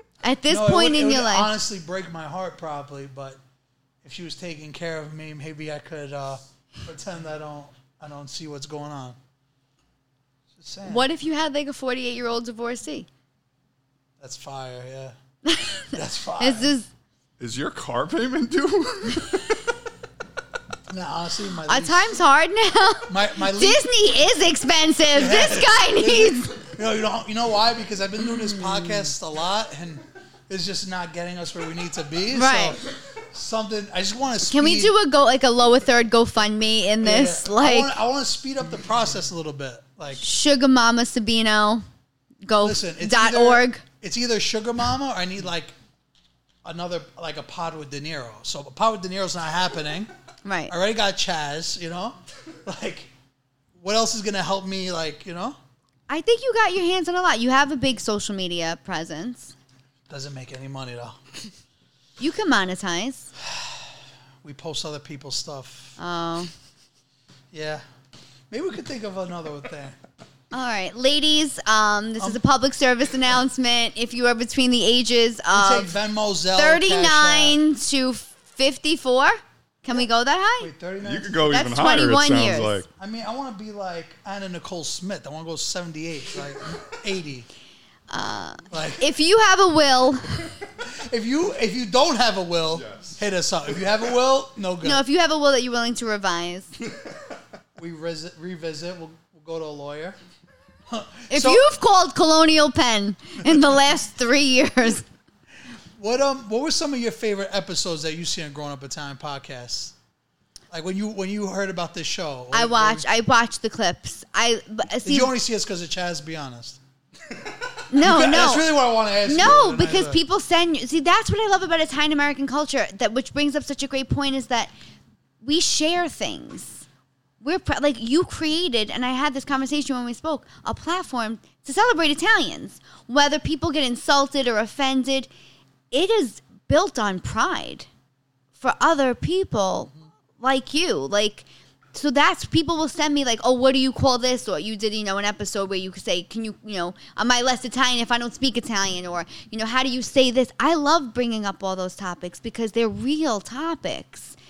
at this No, it point would- it in would your life? Honestly, break my heart probably, but if she was taking care of me, maybe I could uh, pretend I don't I don't see what's going on. Just saying. what if you had like a 48 year old divorcee? That's fire. Yeah. That's fire. This is Is your car payment due? no, honestly, my Our lease, time's hard now. my my lease. Disney is expensive. This guy needs. You know, you know you know why? Because I've been doing this podcast a lot, and it's just not getting us where we need to be. Right. So something I just want to. Can we do a go like a lower third GoFundMe in this? Like I want to speed up the process a little bit. Like Sugar Mama Sabino go Listen, it's dot either, org. It's either Sugar Mama or I need like another like a pod with De Niro. So a pod with De Niro's not happening. Right. I already got Chaz, you know? Like what else is gonna help me like, you know? I think you got your hands on a lot. You have a big social media presence. Doesn't make any money though. You can monetize. We post other people's stuff. Oh. Yeah. Maybe we could think of another thing. All right, ladies, um, this is a public service announcement. If you are between the ages Take of Venmo, Zelle, Cash App. 39 to 54, can we go that high? Wait, 39? You could go That's even higher, it 21 sounds years. like. I mean, I want to be like Anna Nicole Smith. I want to go 78, like 80. Uh, Like If you have a will, if you if you don't have a will, Yes. hit us up. If you have a will, no good. no, if you have a will that you're willing to revise, we res- revisit. We'll, we'll go to a lawyer. if So- you've called Colonial Penn in the last three years, What um what were some of your favorite episodes that you see on Grown Up Italian podcasts? Like when you when you heard about this show, I like, watch. I watch the clips. I but, uh, Did see. you only see us because of Chaz? Be honest. no, Oh, no. That's really what I want to ask. you, No, and I- because people send you. See, that's what I love about Italian American culture. That which brings up such a great point is that we share things. We're pr- like you created, and I had this conversation when we spoke a platform to celebrate Italians. Whether people get insulted or offended, it is built on pride for other people like you. Like, so that's people will send me like, oh, what do you call this? Or you did, you know, an episode where you could say, can you, you know, am I less Italian if I don't speak Italian? Or, you know, how do you say this? I love bringing up all those topics because they're real topics.